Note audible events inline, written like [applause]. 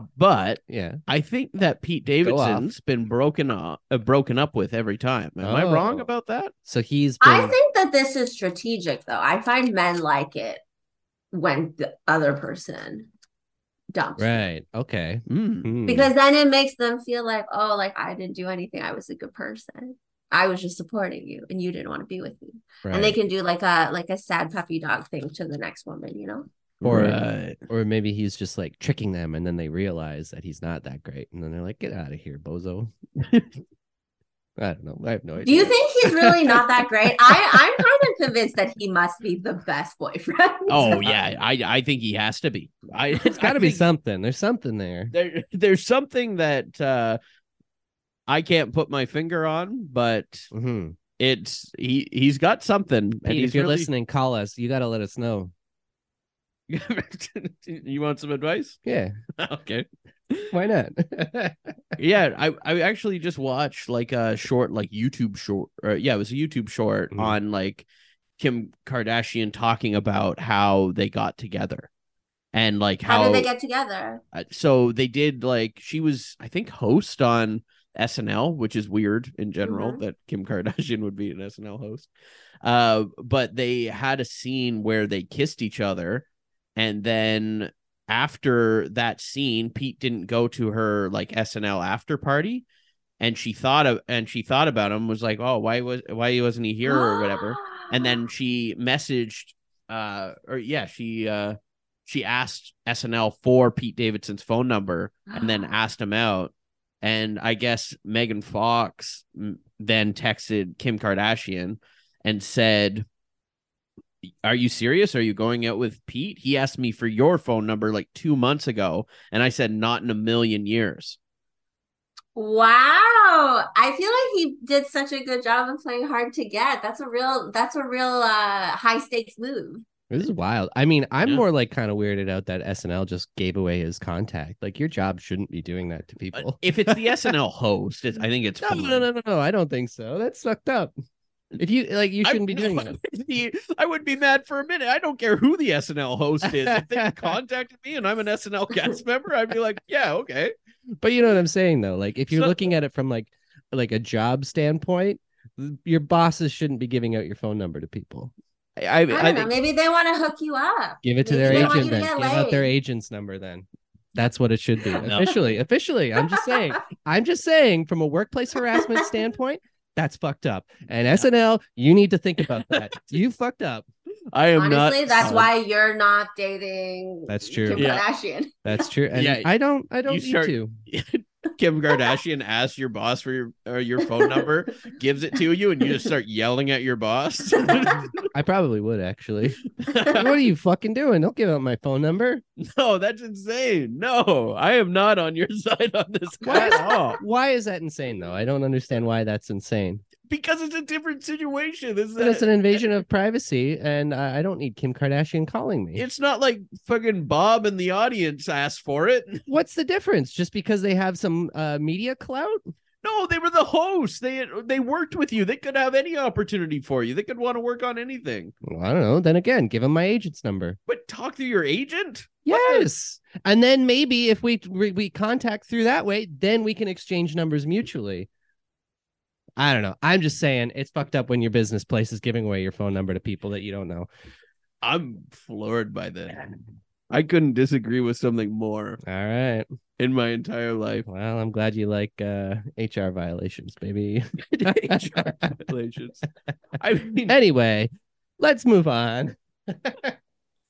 but Yeah. I think that Pete Davidson's been broken up uh, broken up with every time. Am I wrong Oh. about that? So he's. Been... I think that this is strategic, though. I find men like it when the other person dumps them. Right. Okay. Mm. Hmm. because then it makes them feel like, oh, like I didn't do anything. I was a good person. I was just supporting you, and you didn't want to be with me. And they Right. can do like a like a sad puppy dog thing to the next woman, you know? Or- uh, Right. Or maybe he's just like tricking them, and then they realize that he's not that great, and then they're like, "Get out of here, bozo." [laughs] I don't know. I have no idea. Do you think he's really not [laughs] that great? I I'm kind of convinced that he must be the best boyfriend. [laughs] Oh yeah, I I think he has to be. I [laughs] it's got to be something? There's something there. there there's something that uh I can't put my finger on, but Mhm. it's he he's got something. and Pete, he's if you're really- listening, call us. You got to let us know. [laughs] you want some advice? Yeah. okay. Why not? yeah i i actually just watched like a short like youtube short or yeah it was a youtube short Mhm. on like kim kardashian talking about how they got together and like How how, did they get together? uh, so they did like she was i think host on snl which is weird in general that kim kardashian would be an snl host uh but they had a scene where they kissed each other and then after that scene pete didn't go to her like snl after party and she thought of and she thought about him was like oh why was why wasn't he here or [gasps] whatever and then she messaged uh or yeah she uh she asked SNL for Pete Davidson's phone number and Ah. then asked him out and I guess Megan Fox mm, then texted Kim Kardashian and said are you serious are you going out with Pete he asked me for your phone number like 2 months ago and I said not in a million years Wow. I feel like he did such a good job of playing hard to get. That's a real that's a real uh high stakes move. This is wild. I mean, I'm Yeah. more like kind of weirded out that SNL just gave away his contact. Like your job shouldn't be doing that to But [laughs] people. if it's the SNL host it's, I think it's [laughs] No, fine. no, no, no, no. I don't think so. That's fucked up. If you like, you I- shouldn't be [laughs] doing that. The- I would be mad for a minute. I don't care who the SNL host is. If [laughs] they [laughs] contacted me and I'm an SNL [laughs] guest member, I'd be like, yeah, okay. But you know what I'm saying, though. Like, if you're So- looking at it from like, like a job standpoint, th- your bosses shouldn't be giving out your phone number to people. I, I, I don't know. Maybe they want to hook you up. Give it to Maybe their they want agent you to then. get Give out their laid. agent's number then. That's what it should be. [laughs] No. Officially, officially. I'm just [laughs] saying. I'm just saying, from a workplace harassment standpoint, that's fucked up. And SNL, you need to think about [laughs] that. you fucked up. I am Honestly, not. that's solid. why you're not dating That's true. Kim Yeah. Kardashian. That's true. And Yeah, I don't. I don't you need start- to. [laughs] Kim Kardashian asks your boss for your or your phone number, gives it to you, and you just start yelling at your boss. [laughs] I probably would actually. what are you fucking doing? Don't give out my phone number. no, that's insane. No, I am not on your [laughs] side on this Why- at all. Why is that insane though? I don't understand why that's insane. [laughs] Because it's a different situation. This is But it's an invasion of privacy, and I I don't need Kim Kardashian calling me. it's not like fucking Bob in the audience asked for it. What's the difference? Just because they have some uh, media clout? No, they were the hosts. They they worked with you. They could have any opportunity for you. They could want to work on anything. Well, I don't know. Then again, give him my agent's number. But talk to your agent. Yes, and then maybe if we we we contact through that way, then we can exchange numbers mutually. I don't know. I'm just saying it's fucked up when your business place is giving away your phone number to people that you don't know. I'm floored by this. I couldn't disagree with something more All right. in my entire life. Well, I'm glad you like uh, HR violations, [laughs] baby. [laughs] HR violations. I mean, anyway, let's move on.